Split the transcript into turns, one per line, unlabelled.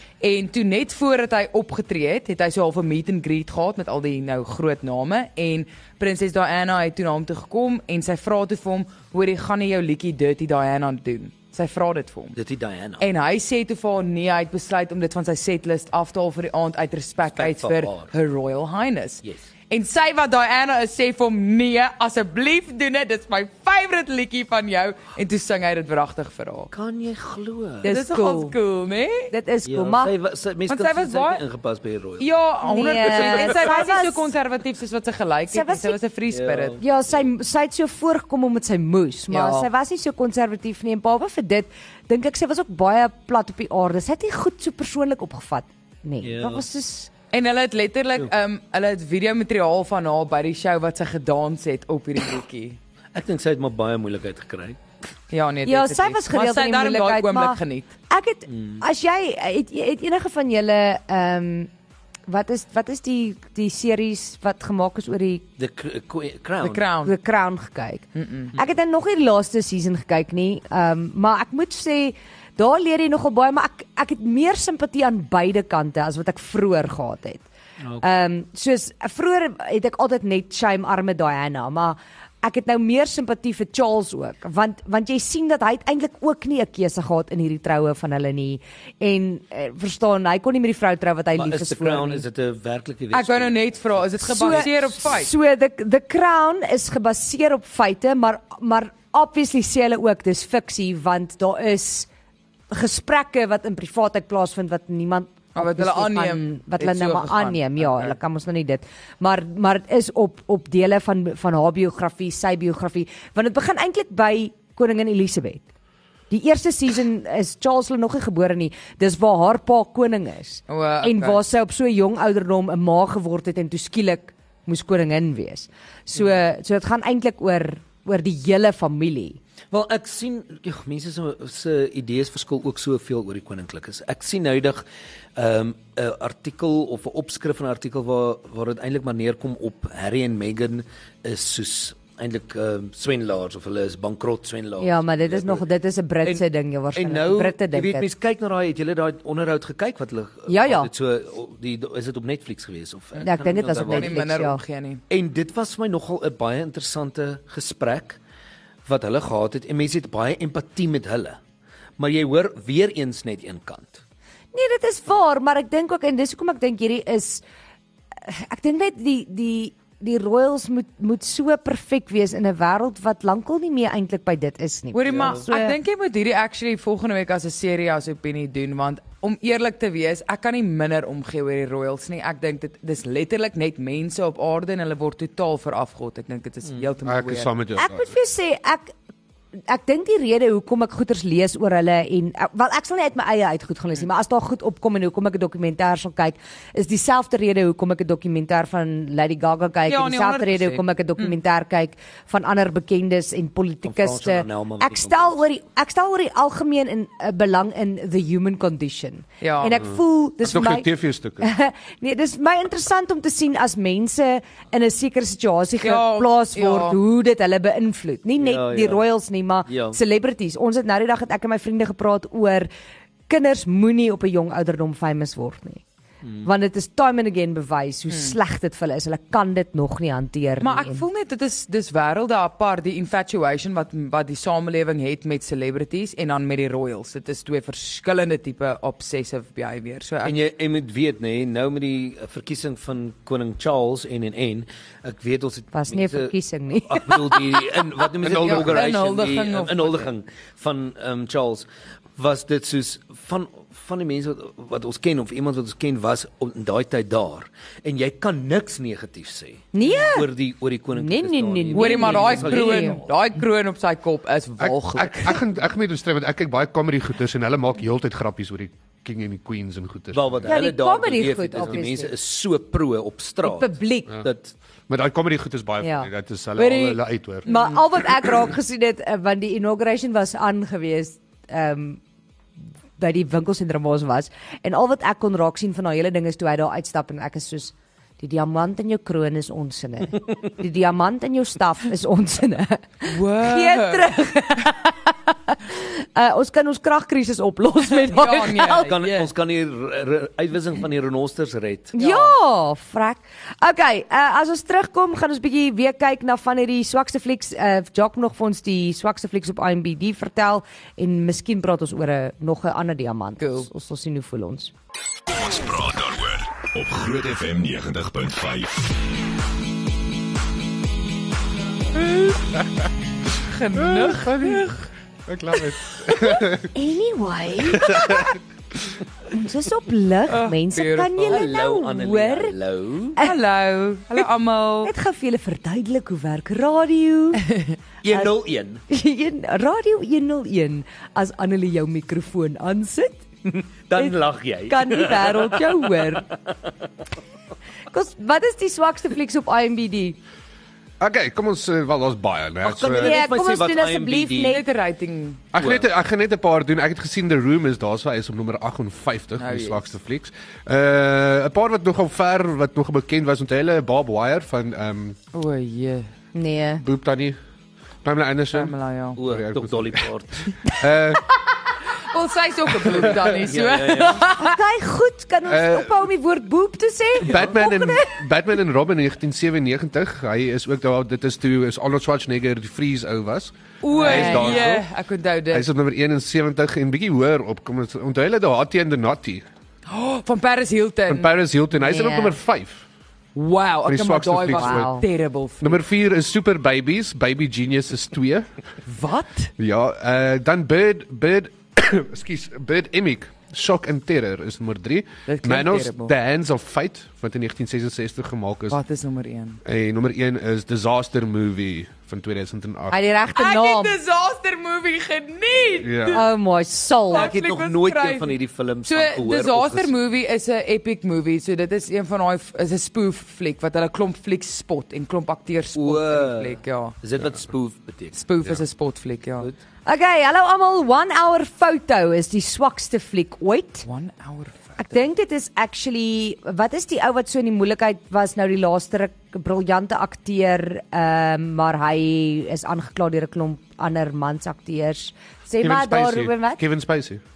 En toe net voordat hy opgetree het, het hy so half 'n meet and greet gehad met al die nou groot name en Prinses Diana het toe na hom toe gekom en sy vra toe vir hom, "Hoor jy gaan nie jou liedjie Dirty Diana doen?" Sy vra dit vir hom.
Dit is Diana.
En hy sê toe vir haar nee, hy het besluit om dit van sy setlist af te haal vir die aand uit respek
Respek
uit
vir
vir
haar.
Her Royal Highness.
Yes.
En sy wat Diana is sê vir hom nee, asseblief doen dit, dit's my favourite liedjie van jou en toe sing hy dit pragtig vir haar.
kan jy glo?
Dis
Dit is
cool.
nogal cool, né? Nee?
Dit is
Ja,
cool, maar
sy wa- sy mense
Want
kan
sy was
sien sy het
baie-
ingepas by die Royal.
Ja, 100%. Nee, en sy
sy
was nie so
was-
konservatief soos wat sy gelyk
Sy
het. nie.
was
Sy
nie-
was 'n free spirit.
Ja, sy sy het so voorgekom om met sy moes, maar
Ja.
sy was nie so konservatief nie en behalwe vir dit, dink ek sy was ook baie plat op die aarde. Sy het nie goed so persoonlik opgevat nie.
Ja.
Wat was soos
En hulle het letterlik ehm um, hulle het videomateriaal van haar by die show wat sy gedans het op hierdie liedjie.
Ek dink sy het maar baie moeilikheid gekry.
Ja nee,
Ja,
definitief.
sy was gereeld
maar sy
in die
het daarom daai
moeilikheid,
oomblik
maar-
geniet.
Ek het as jy het, het enige van julle ehm wat is wat is die die series wat gemaak is oor die
The cr- qu- Crown.
The Crown.
The Crown gekyk? Mm -mm. Ek het nou nog nie die laaste season gekyk nie. Ehm maar ek moet sê daar leer jy nogal baie, maar ek ek het meer simpatie aan beide kante as wat ek vroeër gehad het. Ehm soos vroeër het ek altyd net shame arme Diana, maar ek het nou meer simpatie vir Charles ook want want jy sien dat hy het eintlik ook nie 'n keuse gehad in hierdie troue van hulle nie en eh, verstaan hy kon nie met die vrou trou wat hy
Maar
lief
is
is
The
vir nie.
Crown is dit 'n werklike
Ek wou nou net vra, is dit gebaseer op feit?
So the the Crown is gebaseer op feite, maar maar obviously sê hulle ook dis fiksie want daar is gesprekke wat in privaatheid plaasvind wat niemand
Maar Ah, wat hulle
obviously
aanneem,
gaan- wat
het
hulle nou
so
maar
gegaan.
aanneem ja
Okay.
hulle kan ons nou nie dit maar maar dit is op op dele van van haar biografie sy biografie want dit begin eintlik by koningin Elisabeth Die eerste season is Charles hulle nog nie gebore nie. Dis waar haar pa koning is.
O, okay.
En waar sy op so jong ouderdom 'n ma geword het en toe skielik moes koningin wees. So so dit gaan eintlik oor oor die hele familie.
Wel ek sien ja, mense se se idees verskil ook soveel oor die koninklikes. Ek sien noudag 'n um, 'n artikel of 'n opskrif van 'n artikel waar waar dit eintlik maar neerkom op Harry en Meghan is soos eintlik um, swendelaars of hulle is bankrot swendelaars.
Ja, maar dit is nog dit is 'n Britse ding jy
En
waarskynlik.
nou,
Britte
jy
dink
weet
dit.
mense kyk na daai, het julle daai onderhoud gekyk wat hulle
Ja, ja.
dit so o- die is dit op Netflix gewees of eh,
Ja, ek
kan
dink
nie
dit was op
onthou waar
Kan nie
nie.
Netflix,
minder
ja.
omgee nou nie.
En dit was vir my nogal 'n baie interessante gesprek wat hulle gehad het en mense het baie empatie met hulle. Maar jy hoor weer eens net een kant.
Nee, dit is waar, maar ek dink ook en dis hoekom ek dink hierdie is ek dink net die die die royals moet moet so perfek wees in 'n wêreld wat lankal nie meer eintlik by dit is nie.
Hoorie maar,
So-
ek dink jy moet hierdie actually volgende week as 'n serie as opinie doen want om eerlik te wees, ek kan nie minder omgee oor die royals nie. Ek dink dit dis letterlik net mense op aarde en hulle word totaal verafgod. Ek dink dit
Mm.
is heeltemal
Ek is
weer.
saam met jou.
Ek moet vir jou sê ek ek dink die rede hoekom ek goeters lees oor hulle en ek- wel ek sal nie uit my eie uit goed gaan lees nie, maar as daar goed opkom en hoekom ek 'n dokumentêr sal kyk, is dieselfde rede hoekom ek 'n dokumentêr van Lady Gaga kyk
Ja,
en
nee,
dieselfde rede
100%.
hoekom ek 'n dokumentêr kyk van ander bekendes en politikuste.
Van Frans van Anelma met
Ek
die
stel oor die ek stel oor die algemeen in uh, belang in the human condition.
Ja.
En ek voel dis
Dis
vir
nog
my
'n TV-stukke.
nee, dis my interessant om te sien as mense in 'n sekere situasie
Ja,
geplaas word,
ja.
hoe dit hulle beïnvloed. Nie net
Ja,
die
ja.
royals nie, maar
Ja.
celebrities. Ons het nou die dag het ek en my vriende gepraat oor kinders moenie op 'n jong ouderdom famous word nie. Hmm. Want dit is time and again bewys hoe hmm. sleg dit vir hulle is. Hulle kan dit nog nie hanteer
Maar
nie.
ek voel net dit is dis wêrelde apart die infatuation wat wat die samelewing het met celebrities en dan met die royals. Dit is twee verskillende tipe obsessive behavior. So ek
En jy en moet weet nê, nee, nou met die eh, verkiesing van koning Charles en en en ek weet ons het
Was nie 'n
mense-
verkiesing nie.
Ek bedoel die in wat noem jy dit Ja,
Inhuldiging.
inauguration, die
Inhuldiging of-
eh, inhuldiging van um, Charles was dit soos van van die mense wat wat ons ken of iemand wat ons ken was op in daai tyd daar en jy kan niks negatief sê
Nee.
oor die oor die koning
Nee, nee, nee, nee.
hoorie maar daai
nee, nee.
kroon, daai kroon op sy kop is
Ek
walglik.
ek ek gaan ek gaan met jou stryd want ek kyk baie comedy goeters en hulle maak heeltyd grappies oor die king en die queens en goeters.
Wel wat
Ja, die
hulle daar
comedy
beleef
goed,
het, is die
obviously.
mense is so pro op straat.
Die publiek.
Ja. Dat
Maar daai comedy goeters baie
Ja.
funny. Dit is hulle
Weet
al
jy,
hulle uit hoor.
Maar al wat ek raak gesien het eh, want die inauguration was aangewees ehm um, by die winkelsentrum waar ons was en al wat ek kon raak sien van daai hele ding is toe hy daar uitstap en ek is soos Die diamant in jou kroon is onsinne. Die diamant in jou staf is onsinne. Gee terug. uh, ons kan ons kragkrisis oplos met daai
Ja, nee,
geld.
Kan
Ja.
ons kan die re- re- uitwissing van die renosters red.
Ja, frek. Okay, uh, as ons terugkom, gaan ons bietjie weer kyk na van hierdie swakste flieks. Uh Jock nog vir ons die swakste flieks op IMDb vertel en miskien praat ons oor 'n nog 'n ander diamant.
Cool.
Ons ons sal sien hoe voel ons.
Ons praat daaroor op Groot FM 90.5.
Genoeg.
Ek glo dit.
Anyway. ons is op lig, oh, mense. Kan
Ah, beautiful.
julle nou hoor?
Hallo.
Hallo. Hallo almal.
Net gou vir julle verduidelik hoe werk radio.
101.
Een- radio 101 as Annelie jou mikrofoon aansit.
Dan lag jy.
kan die wêreld jou hoor. Kos, wat is die swakste flieks op IMDb?
Okay, kom ons eh, wel daar's baie, né?
Ag, kan
So-
jy
Nee,
net my
kom
sê
ons
wat
doen asseblief
IMDb
net
Net 'n rating.
Ek gaan net ek gaan net 'n paar doen. Ek het gesien The Room is daar's waar hy is op nommer 58
Nou,
van die
jy.
swakste flieks. Uh 'n paar wat nogal ver wat nog bekend was onthou hulle Bob Wire van ehm um,
O, jee.
Nee.
Boop Tannie Pamela Anderson.
Pamela ja.
O,
Sorry, ek
Dr.
was-
Dolly Parton.
Uh
Wel sy's ook 'n bloed dan nie so.
Ja, ja, ja.
Okay, goed, kan ons
Eh,
uh, ophou om die woord boep te sê?
Batman en Batman en Robin 1997. Hy is ook daar. Dit is toe is Arnold Schwarzenegger die Freeze ou was.
O,
Hy is daar,
jee. Ek onthou
Hy
dit.
is op nommer 71 en bietjie hoër op. Kom ons onthou hulle daar Hattie and the Natty
Van Paris Hilton.
van Paris Hilton. Hy is
Nee.
op nommer 5.
Wow,
Van die
ek maar
swakste
daai was
flieks
ooit.
terrible. fliek.
Nommer 4 is Super Babies. Baby Genius is 2.
Wat?
Ja, uh, dan Bird Bird ekskuus, Bird Emic. Shock and Terror is nommer 3.
klink
Manos
terrible.
The Hands of Fate wat in 1966 gemaak is.
Wat is nommer 1?
En nommer 1 is Disaster Movie van 2008.
Hy het die regte
Ek het
naam.
disaster movie geniet.
Ja.
Oh my soul.
Ek
Ek het nog
Fliek
nooit
beskryf.
een van hierdie films
So
van gehoor. of
disaster
ges-
movie is 'n epic movie. So dit is een van daai is 'n spoof fliek wat hulle klomp flieks spot en klomp akteurs spot in
O.
die fliek, ja.
Is dit wat spoof beteken?
Spoof is 'n spot fliek, ja.
Goed.
Okay, hallo almal. 1 hour foto is die swakste fliek ooit.
1 hour.
Ek dink dit is actually wat is die ou wat so in die moeilikheid was nou die laaste ruk briljante akteur, ehm maar hy is aangekla deur 'n klomp ander mans akteurs. Sê
Kevin
maar daar
Spacey.
Ruben wat?
Kevin Spacey.